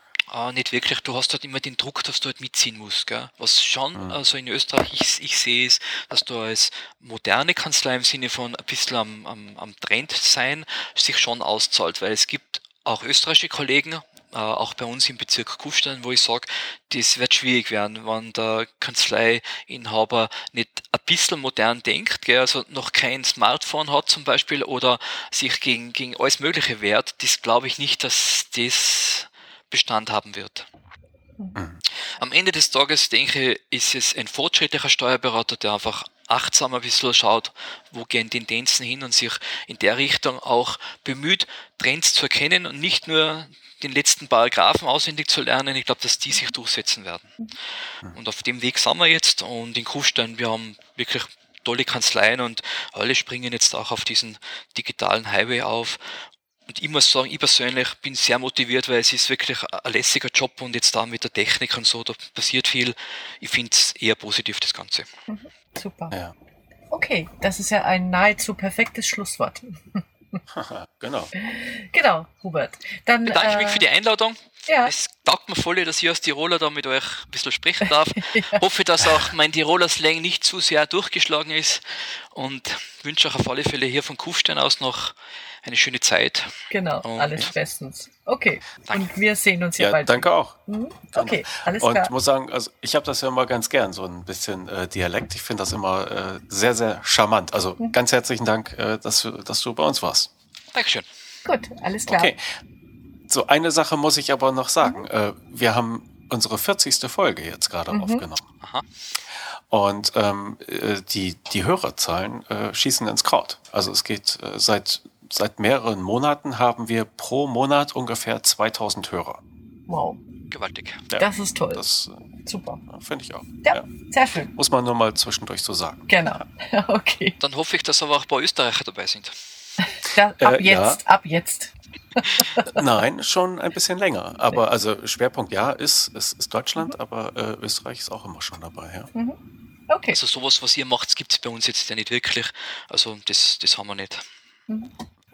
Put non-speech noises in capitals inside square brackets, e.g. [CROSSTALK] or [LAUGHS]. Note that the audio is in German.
Äh, nicht wirklich. Du hast halt immer den Druck, dass du halt mitziehen musst. Gell? Was schon, mhm. also in Österreich ich, ich sehe, ist, dass du als moderne Kanzlei im Sinne von ein bisschen am, am, am Trend sein, sich schon auszahlt, weil es gibt auch österreichische Kollegen, äh, auch bei uns im Bezirk Kufstein, wo ich sage, das wird schwierig werden, wenn der Kanzleiinhaber nicht ein bisschen modern denkt, gell, also noch kein Smartphone hat zum Beispiel oder sich gegen, gegen alles Mögliche wehrt. Das glaube ich nicht, dass das Bestand haben wird. Mhm. Am Ende des Tages, denke ich, ist es ein fortschrittlicher Steuerberater, der einfach achtsam ein bisschen schaut, wo gehen Tendenzen hin und sich in der Richtung auch bemüht, Trends zu erkennen und nicht nur den letzten Paragraphen auswendig zu lernen. Ich glaube, dass die sich durchsetzen werden. Und auf dem Weg sind wir jetzt und in Kufstein, wir haben wirklich tolle Kanzleien und alle springen jetzt auch auf diesen digitalen Highway auf und ich muss sagen, ich persönlich bin sehr motiviert, weil es ist wirklich ein lässiger Job und jetzt da mit der Technik und so, da passiert viel. Ich finde es eher positiv, das Ganze. Mhm, super. Ja. Okay, das ist ja ein nahezu perfektes Schlusswort. [LAUGHS] genau. Genau, Hubert. Dann bedanke ich mich äh, für die Einladung. Ja. Es taugt mir voll, dass ich als Tiroler da mit euch ein bisschen sprechen [LAUGHS] darf. ja. Hoffe, dass auch mein Tiroler Slang nicht zu sehr durchgeschlagen ist und wünsche euch auf alle Fälle hier von Kufstein aus noch eine schöne Zeit. Genau, und alles bestens. Okay, danke. und wir sehen uns ja, ja bald. Danke auch. Mhm. Okay, alles klar. Und ich muss sagen, also ich habe das ja immer ganz gern, so ein bisschen äh, Dialekt. Ich finde das immer äh, sehr, sehr charmant. Also mhm. ganz herzlichen Dank, äh, dass, du, dass du bei uns warst. Dankeschön. Gut, alles klar. Okay. So, eine Sache muss ich aber noch sagen. Mhm. Äh, wir haben unsere 40. Folge jetzt gerade mhm. aufgenommen. Aha. Und ähm, äh, die, die Hörerzahlen äh, schießen ins Kraut. Also es geht äh, seit seit mehreren Monaten haben wir pro Monat ungefähr 2000 Hörer. Wow. Gewaltig. Ja, das ist toll. Das, Super. Finde ich auch. Ja, ja, sehr schön. Muss man nur mal zwischendurch so sagen. Genau. [LAUGHS] Okay. Dann hoffe ich, dass aber auch ein paar Österreicher dabei sind. Da, ab äh, jetzt, ja. ab jetzt. Nein, schon ein bisschen länger. Aber also Schwerpunkt ja ist, ist, ist Deutschland, mhm. aber äh, Österreich ist auch immer schon dabei. Ja. Mhm. Okay. Also sowas, was ihr macht, gibt es bei uns jetzt ja nicht wirklich. Also das, das haben wir nicht. Mhm.